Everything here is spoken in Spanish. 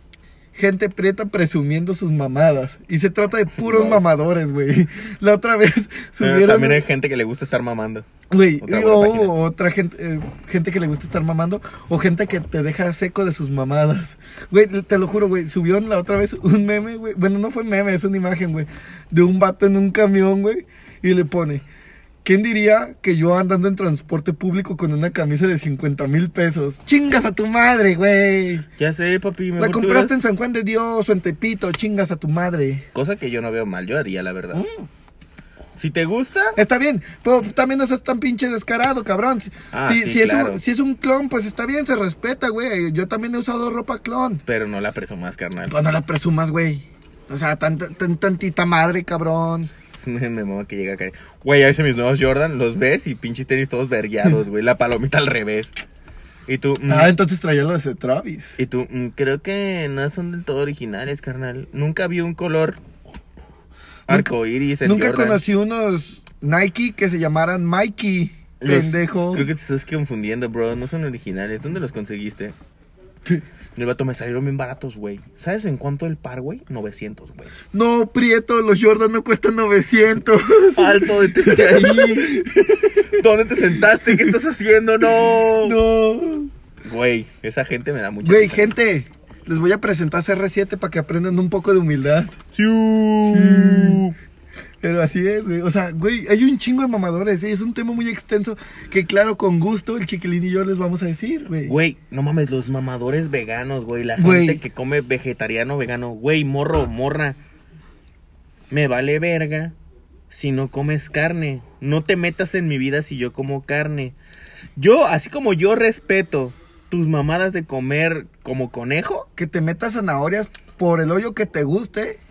Gente Prieta Presumiendo Sus Mamadas. Y se trata de puros Wow. mamadores, güey. La otra vez Pero subieron... También hay gente que le gusta estar mamando. Güey, Otra buena o página. otra gente, eh, gente que le gusta estar mamando, o gente que te deja seco de sus mamadas. Güey, te lo juro, güey, subió la otra vez un meme, güey. Bueno, no fue meme, es una imagen, güey, de un vato en un camión, güey, y le pone, ¿quién diría que yo andando en transporte público con una camisa de 50 mil pesos? Chingas a tu madre, güey. Ya sé, papi. mejor La te compraste en hubieras- San Juan de Dios o en Tepito, chingas a tu madre. Cosa que yo no veo mal, yo haría, la verdad. Mm. Si te gusta, Está bien, pero también no seas tan pinche descarado, cabrón. Si, Ah, si- sí, si es claro. un, si es un clon, pues está bien, se respeta, güey. Yo también he usado ropa clon. pero no la presumas, carnal. Pues no la presumas, güey. O sea, tan, tan- tantita madre, cabrón. Me me mama que llega acá. Güey, a veces mis nuevos Jordan los ves y pinches tenis todos vergueados, güey. La palomita al revés. Y tú, mm, Ah, entonces traía los de Travis. y tú, mm, creo que no son del todo originales, carnal. Nunca vi un color arcoíris en Nunca Jordan. conocí unos Nike que se llamaran Mikey, Los- pendejo. Creo que te estás confundiendo, bro. No son originales. ¿Dónde los conseguiste? El vato me salieron bien baratos, güey. ¿Sabes en cuánto el par, güey? 900, güey. No, Prieto, los Jordan no cuestan 900. Alto, detente ahí. ¿Dónde te sentaste? ¿Qué estás haciendo? No. No. Güey, esa gente me da mucha Güey, risa. gente, les voy a presentar CR7 para que aprendan un poco de humildad. Siu. Pero así es, güey. O sea, güey, hay un chingo de mamadores. ¿eh? Es un tema muy extenso que, claro, con gusto el chiquilín y yo les vamos a decir, güey. Güey, no mames, los mamadores veganos, güey. La Güey. gente que come vegetariano, vegano. Güey, morro, morra. Me vale verga si no comes carne. No te metas en mi vida si yo como carne. Yo, así como yo respeto tus mamadas de comer como conejo, Que te metas zanahorias por el hoyo que te guste.